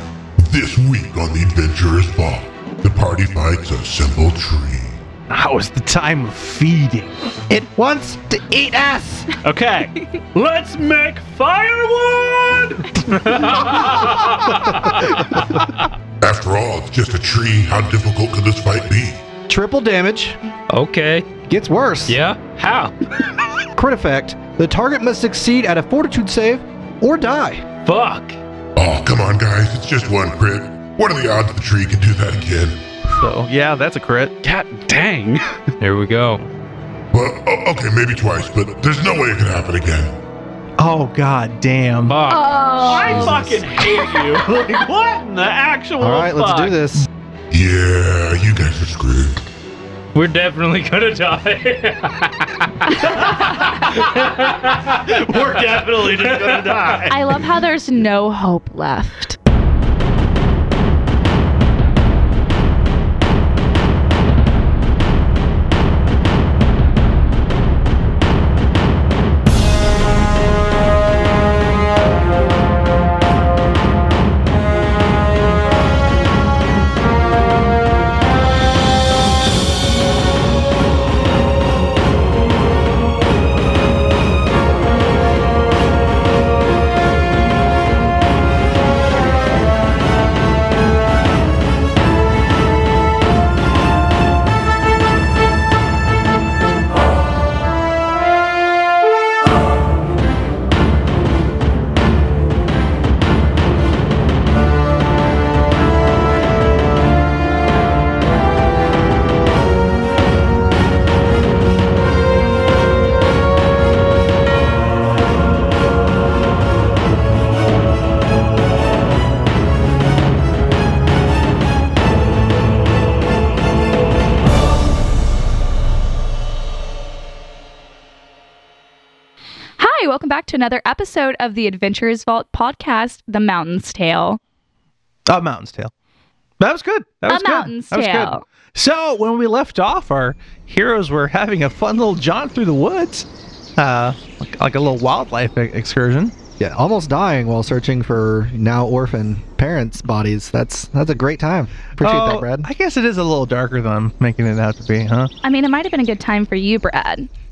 This week on the Adventurer's Ball, the party finds a simple tree. Now is the time of feeding. It wants to eat us! Okay. Let's make firewood! After all, it's just a tree. How difficult could this fight be? Triple damage. Okay. Gets worse. Yeah. How? Crit effect. The target must succeed at a fortitude save or die. Fuck. Oh, come on, guys. It's just one crit. What are the odds the tree can do that again? So Yeah, that's a crit. God dang. here we go. Well, o- okay, maybe twice, but there's no way it could happen again. Oh god damn. Fuck. I Oh, fucking hate you. Like, what in the Oh, actual All right, let's do fuck? this. Yeah, you guys are screwed. We're definitely gonna die. We're definitely just gonna die. I love how there's no hope left. Hi, welcome back to another episode of the Adventurers Vault podcast, The Mountain's Tale. A mountain's tale. That was good. That A was good. mountain's that was tale. good. So when we left off, our heroes were having a fun little jaunt through the woods, uh, like, like a little wildlife e- excursion. Yeah, almost dying while searching for now orphan parents' bodies. That's that's a great time. Appreciate Oh, that, Brad. I guess it is a little darker than I'm making it out to be, huh? I mean, it might have been a good time for you, Brad.